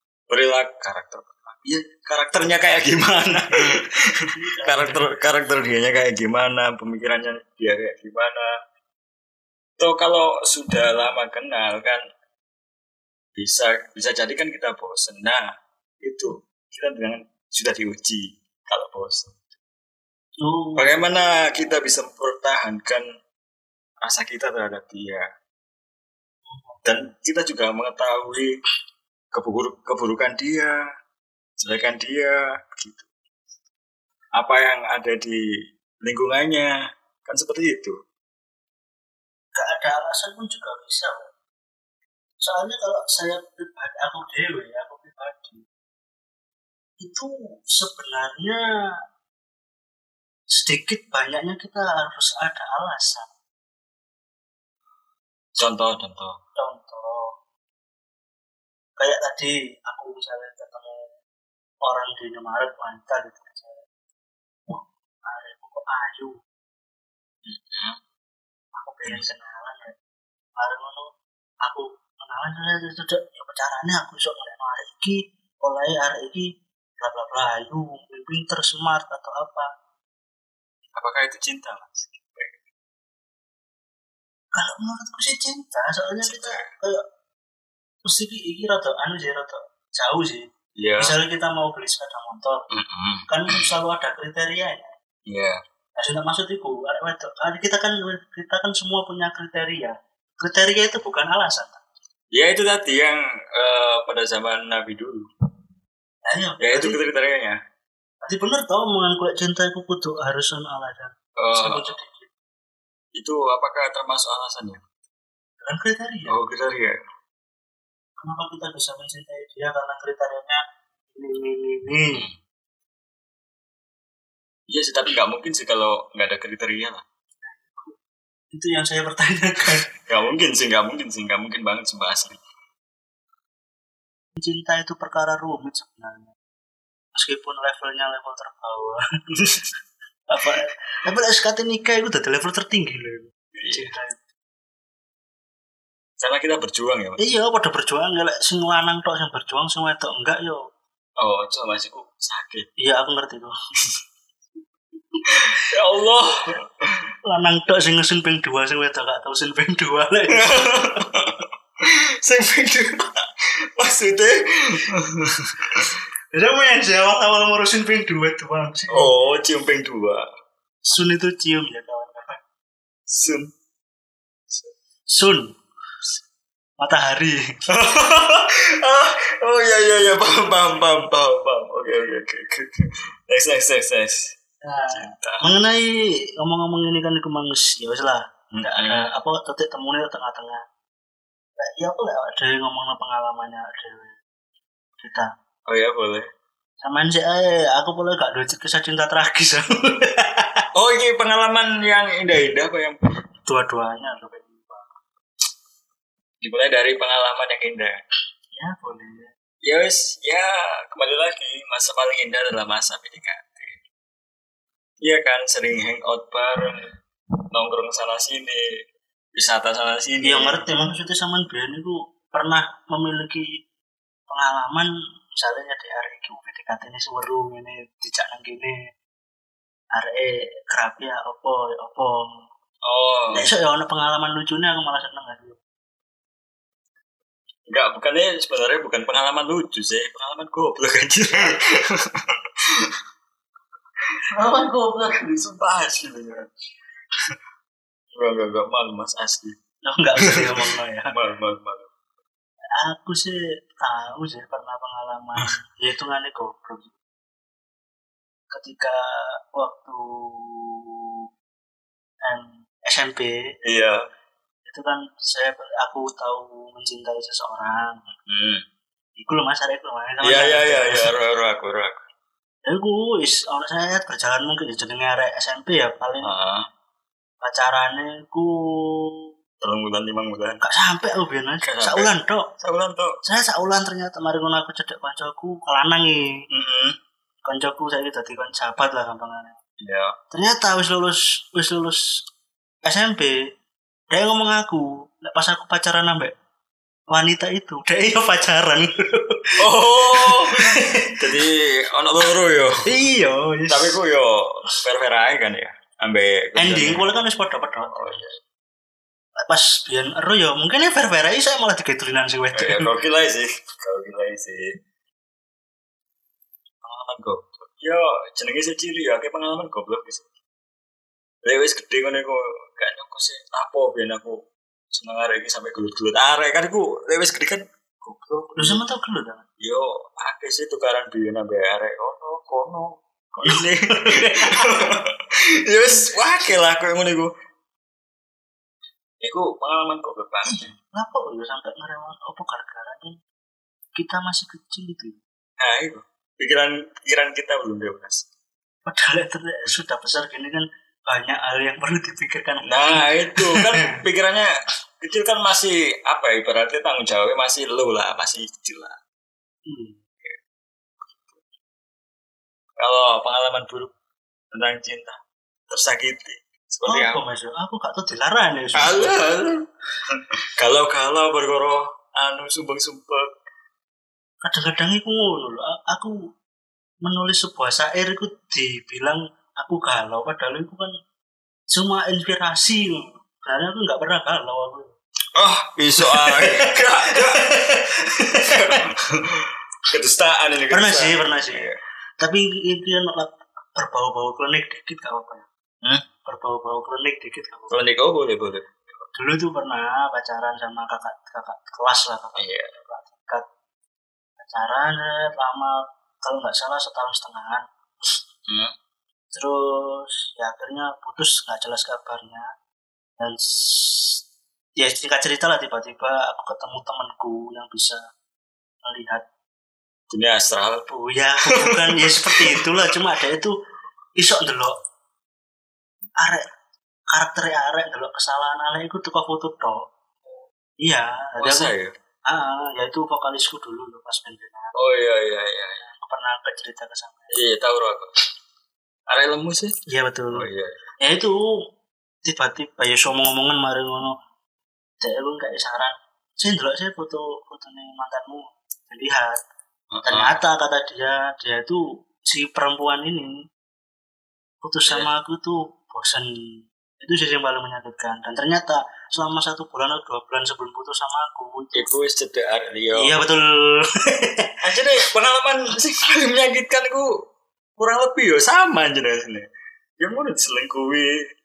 perilaku karakter perilaku ya karakternya kayak gimana karakter karakter dianya kayak gimana pemikirannya dia kayak gimana Tuh kalau sudah lama kenal kan bisa bisa jadi kan kita bosen nah itu kita dengan sudah diuji kalau bosen Oh, bagaimana kita bisa mempertahankan rasa kita terhadap dia dan kita juga mengetahui keburuk keburukan dia jelekan dia gitu apa yang ada di lingkungannya kan seperti itu gak ada alasan pun juga bisa. Pak. Soalnya kalau saya pribadi, aku dewe, aku pribadi, itu sebenarnya sedikit banyaknya kita harus ada alasan. contoh contoh Contoh, kayak tadi aku misalnya ketemu orang di Indomaret wanita gitu aja. Wah, ada kok ayu. Hmm. Aku pengen kenalan ya. Baru ngono aku kenalan terus sudah ya pacarannya aku sok ngeliat no arek iki, oleh arek iki bla bla bla ayu, mungkin pinter, smart atau apa. apakah itu cinta mas Kalau menurutku sih cinta, soalnya kita kayak mesti ki- iki rada anu sih rada jauh sih. iya Misalnya kita mau beli sepeda motor, Mm-mm. kan selalu ada kriterianya. iya Nah, sudah maksud itu, arek wedok. Kan kita kan kita kan semua punya kriteria. Kriteria itu bukan alasan. Nah, ya itu tadi yang eh, pada zaman nabi dulu Nah, iya. ya itu berarti, kriterianya berarti bener tau mengaku cinta itu kudu harus ono alasan. gitu. Eh, Sebut sedikit. itu apakah termasuk alasannya Dengan Kan kriteria. oh kriteria Kenapa kita bisa mencintai dia karena kriterianya ini ini ini. Hmm. ini. Iya sih, tapi nggak mungkin sih kalau nggak ada kriteria lah. Itu yang saya pertanyakan. Nggak mungkin sih, nggak mungkin sih, nggak mungkin banget sumpah asli. Cinta itu perkara rumit sebenarnya. Meskipun levelnya level terbawah. apa? ya? Tapi SKT nikah itu udah di level tertinggi loh. Iya. Cinta itu. Karena kita berjuang ya, Mas. iya pada berjuang ya lek sing lanang tok sing berjuang sing wedok enggak yo Oh, cuma masih kok sakit. iya aku ngerti kok Ya Allah. lanang tok sing ngesin ping dua sing wedok gak tau sin ping dua lek Saya pikir maksudnya. jadi mau yang jawab awal ngurusin ping dua doang sih Oh, ciumpeng dua. sun itu cium ya kawan-kawan Sun. sun matahari ah, oh ya ya ya paham paham paham paham paham. Oke oke oke oke. oke. Next next next next. nah, Cinta. mengenai ngomong-ngomong ini kan iku mangs ya wis lah Enggak Eh, apa titik temunya tengah-tengah Lah, ya aku lah ada ngomong pengalamannya dewe kita Oh ya boleh. Samain sih, eh, aku boleh gak ada kisah cinta tragis Oh ini pengalaman yang indah-indah apa yang Dua-duanya loh kayak gitu. dimulai dari pengalaman yang indah. Ya boleh Ya wis, ya kembali lagi masa paling indah adalah masa PDKT. Iya kan sering hangout bareng, nongkrong sana sini, wisata sana sini. Iya ngerti maksudnya Saman Bian itu pernah memiliki pengalaman Misalnya di hari itu PDKT ini seweru ini Dijak nang gini Hari kerapi ya opo ya opo Oh, Nah iso ya ada pengalaman lucunya aku malah seneng gitu enggak bukannya sebenarnya bukan pengalaman lucu sih, pengalaman goblok kan? aja. pengalaman goblok ini sumpah asli. beneran. Enggak enggak enggak malu mas asli. Lo gak bisa ngomong ya Malu malu malu. Aku sih tahu sih pernah pengalaman Hmm. ya hitungannya goblok ketika waktu em, SMP Iya. itu kan saya aku tahu mencintai seseorang Hmm. Iku loh mas, arek iku loh, mas. Iya Ya iya iya iya. Ro ro aku ro aku. Iku wis, orang saya lihat berjalan mungkin ya, jenenge arek SMP ya paling Ah, pacarannya iku telung bulan lima bulan. gak sampai aku biar mas, Gak sampai. saulan dok. Sebulan tuh. Saya saulan ternyata mari ngono aku cedek kancaku kelanangi, Mm-hmm. kancaku saya tadi kan sahabat lah gampangannya. Ya. ternyata wis lulus wis lulus SMP dia ngomong aku "Lek pas aku iya pacaran ambek wanita itu dia ya pacaran Oh. Jadi ono loro yo. Iya, yes. Tapi ku yo fair-fair ae kan ya. Ambek ending kuwi kan wis padha-padha. Oh iya. Pas biyen ero ya mungkin ya fair-fair ae saya malah digedolinan sing Oh, Ya wedok. gokil ae sih. Gokil ae sih. Pengalaman goblok. Yo jenenge sih cili ya, kayak pengalaman goblok sih. Lha wis gede ngene kok gak nyongko sih. Apa biyen aku seneng arek iki sampe gelut-gelut arek kan ku lha wis gede kan goblok. Lu sama tau gelut ta? Yo akeh sih tukaran biyen ambek arek oh. kono kono. Kok ini. Yo wis wakil lah koyo ngene ku. Iku pengalaman goblok banget. Ngapa kok ya sampai ngerewan opo gara-gara ini kita masih kecil itu. ya? Nah, itu. Pikiran pikiran kita belum bebas. Padahal ternyata sudah besar gini kan banyak hal yang perlu dipikirkan. Nah, itu kan pikirannya kecil kan masih apa ya ibaratnya tanggung jawabnya masih low lah, masih kecil lah. Hmm. Kalau pengalaman buruk tentang cinta tersakiti seperti Oh, Apa apa? Mas? Aku gak tau dilarang ya. Sus. Halo, halo. Kalau-kalau bergoro anu sumbang-sumbang. kadang-kadang itu ngono lho. A- aku menulis sebuah syair itu dibilang aku galau padahal itu kan cuma inspirasi lho. karena aku nggak pernah galau aku Ah, Oh, iso ae. Gak, gak. Kedustaan ini pernah kedustaan. sih pernah sih Iya. tapi itu yang malah berbau-bau klinik dikit gak apa-apa ya Hah? berbau-bau klinik dikit gak apa-apa Kalau nikah boleh boleh. dulu tuh pernah pacaran sama kakak kakak kelas lah kakak Iya. tingkat pacaran eh, lama kalau nggak salah setahun setengahan Hmm. terus ya akhirnya putus nggak jelas kabarnya dan s- ya singkat cerita lah tiba-tiba aku ketemu temanku yang bisa melihat Jadi astral bu ya bukan ya seperti itulah cuma ada itu isok delok arek karakter arek delok kesalahan arek itu tukang foto tok iya jadi aku- Masa ya? Ah, yaitu vokalisku dulu loh pas pendengar. Oh iya iya iya. iya. Pernah ke cerita ke sana. Iya tahu roh aku. Arek lemu sih. Iya betul. Oh iya. Ya itu tiba-tiba ya so ngomongan mari ngono. Dek lu kayak saran. Saya ndelok sih foto fotone mantanmu. Dilihat. Ternyata kata dia, dia itu si perempuan ini putus Iya. sama aku tuh bosan. Itu sih yang paling menyakitkan. Dan ternyata selama satu bulan atau dua bulan sebelum putus sama aku. Iku wis cedek arek liya. Iya betul. Anjir deh, pengalaman sing paling menyakitkan ku kurang lebih yo sama anjir sini. Ya ngono diselingkuhi